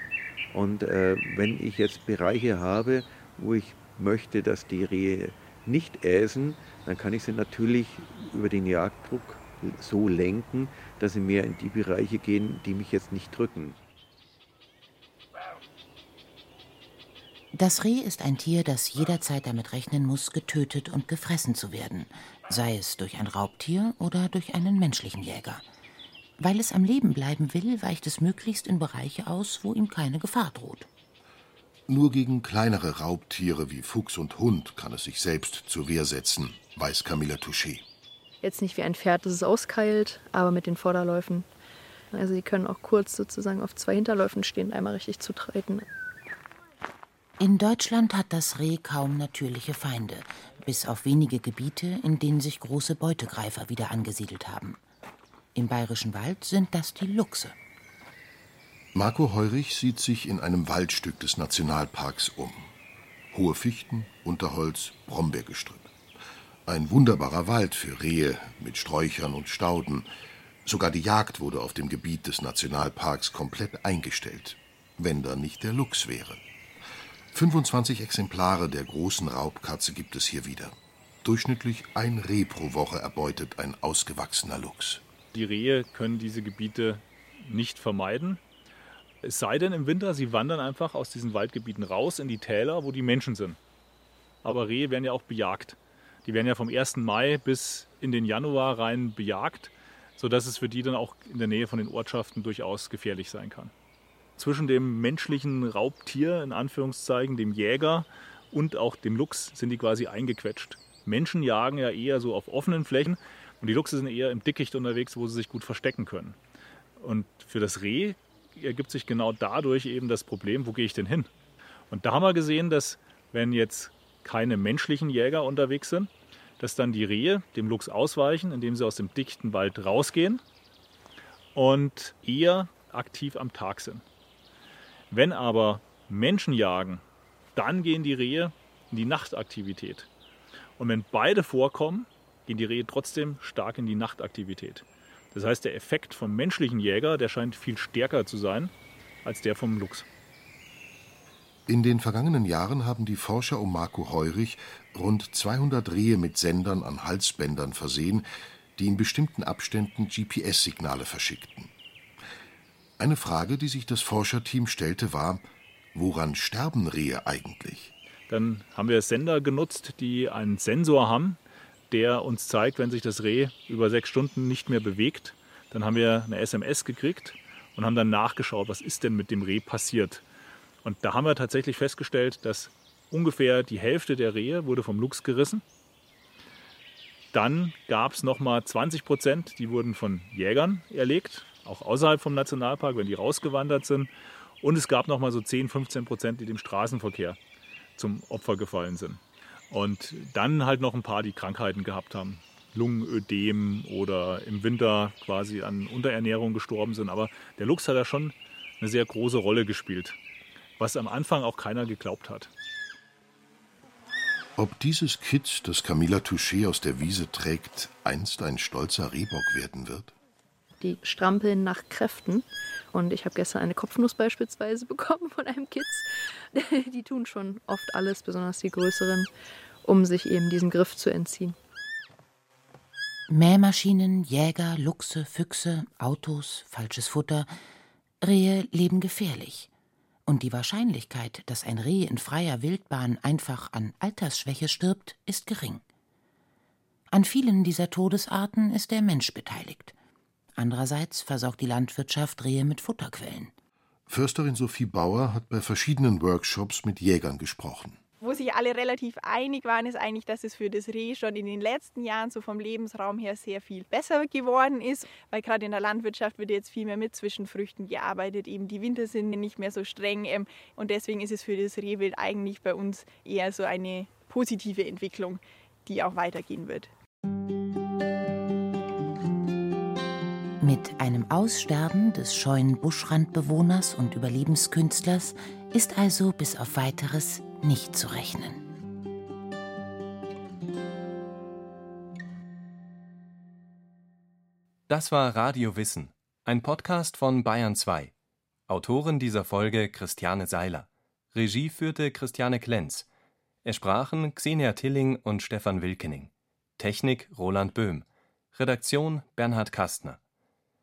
Und äh, wenn ich jetzt Bereiche habe, wo ich möchte, dass die Rehe nicht äsen, dann kann ich sie natürlich über den Jagddruck so lenken, dass sie mehr in die Bereiche gehen, die mich jetzt nicht drücken. Das Reh ist ein Tier, das jederzeit damit rechnen muss, getötet und gefressen zu werden, sei es durch ein Raubtier oder durch einen menschlichen Jäger. Weil es am Leben bleiben will, weicht es möglichst in Bereiche aus, wo ihm keine Gefahr droht. Nur gegen kleinere Raubtiere wie Fuchs und Hund kann es sich selbst zur Wehr setzen, weiß Camilla Touché. Jetzt nicht wie ein Pferd, das es auskeilt, aber mit den Vorderläufen. Also sie können auch kurz sozusagen auf zwei Hinterläufen stehen, einmal richtig zu treten. In Deutschland hat das Reh kaum natürliche Feinde, bis auf wenige Gebiete, in denen sich große Beutegreifer wieder angesiedelt haben. Im bayerischen Wald sind das die Luchse. Marco Heurich sieht sich in einem Waldstück des Nationalparks um. Hohe Fichten, Unterholz, Brombeergestrüpp. Ein wunderbarer Wald für Rehe mit Sträuchern und Stauden. Sogar die Jagd wurde auf dem Gebiet des Nationalparks komplett eingestellt, wenn da nicht der Luchs wäre. 25 Exemplare der großen Raubkatze gibt es hier wieder. Durchschnittlich ein Reh pro Woche erbeutet ein ausgewachsener Luchs. Die Rehe können diese Gebiete nicht vermeiden. Es sei denn im Winter, sie wandern einfach aus diesen Waldgebieten raus in die Täler, wo die Menschen sind. Aber Rehe werden ja auch bejagt. Die werden ja vom 1. Mai bis in den Januar rein bejagt, sodass es für die dann auch in der Nähe von den Ortschaften durchaus gefährlich sein kann zwischen dem menschlichen Raubtier, in Anführungszeichen, dem Jäger und auch dem Luchs sind die quasi eingequetscht. Menschen jagen ja eher so auf offenen Flächen und die Luchse sind eher im Dickicht unterwegs, wo sie sich gut verstecken können. Und für das Reh ergibt sich genau dadurch eben das Problem, wo gehe ich denn hin? Und da haben wir gesehen, dass wenn jetzt keine menschlichen Jäger unterwegs sind, dass dann die Rehe dem Luchs ausweichen, indem sie aus dem dichten Wald rausgehen und eher aktiv am Tag sind. Wenn aber Menschen jagen, dann gehen die Rehe in die Nachtaktivität. Und wenn beide vorkommen, gehen die Rehe trotzdem stark in die Nachtaktivität. Das heißt, der Effekt vom menschlichen Jäger, der scheint viel stärker zu sein als der vom Luchs. In den vergangenen Jahren haben die Forscher um Marco Heurich rund 200 Rehe mit Sendern an Halsbändern versehen, die in bestimmten Abständen GPS-Signale verschickten. Eine Frage, die sich das Forscherteam stellte, war, woran sterben Rehe eigentlich? Dann haben wir Sender genutzt, die einen Sensor haben, der uns zeigt, wenn sich das Reh über sechs Stunden nicht mehr bewegt. Dann haben wir eine SMS gekriegt und haben dann nachgeschaut, was ist denn mit dem Reh passiert. Und da haben wir tatsächlich festgestellt, dass ungefähr die Hälfte der Rehe wurde vom Luchs gerissen. Dann gab es nochmal 20 Prozent, die wurden von Jägern erlegt, auch außerhalb vom Nationalpark, wenn die rausgewandert sind. Und es gab nochmal so 10, 15 Prozent, die dem Straßenverkehr zum Opfer gefallen sind. Und dann halt noch ein paar, die Krankheiten gehabt haben. Lungenödem oder im Winter quasi an Unterernährung gestorben sind. Aber der Luchs hat da schon eine sehr große Rolle gespielt was am Anfang auch keiner geglaubt hat. Ob dieses Kit, das Camilla Touché aus der Wiese trägt, einst ein stolzer Rehbock werden wird? Die strampeln nach Kräften. Und ich habe gestern eine Kopfnuss beispielsweise bekommen von einem Kitz. Die tun schon oft alles, besonders die größeren, um sich eben diesem Griff zu entziehen. Mähmaschinen, Jäger, Luchse, Füchse, Autos, falsches Futter. Rehe leben gefährlich. Und die Wahrscheinlichkeit, dass ein Reh in freier Wildbahn einfach an Altersschwäche stirbt, ist gering. An vielen dieser Todesarten ist der Mensch beteiligt. Andererseits versorgt die Landwirtschaft Rehe mit Futterquellen. Försterin Sophie Bauer hat bei verschiedenen Workshops mit Jägern gesprochen wo sich alle relativ einig waren, ist eigentlich, dass es für das Reh schon in den letzten Jahren so vom Lebensraum her sehr viel besser geworden ist, weil gerade in der Landwirtschaft wird jetzt viel mehr mit Zwischenfrüchten gearbeitet, eben die Winter sind nicht mehr so streng ähm, und deswegen ist es für das Rehwild eigentlich bei uns eher so eine positive Entwicklung, die auch weitergehen wird. Mit einem Aussterben des scheuen Buschrandbewohners und Überlebenskünstlers ist also bis auf weiteres nicht zu rechnen. Das war Radio Wissen, ein Podcast von Bayern 2. Autorin dieser Folge Christiane Seiler. Regie führte Christiane Klenz. Es sprachen Xenia Tilling und Stefan Wilkening. Technik Roland Böhm. Redaktion Bernhard Kastner.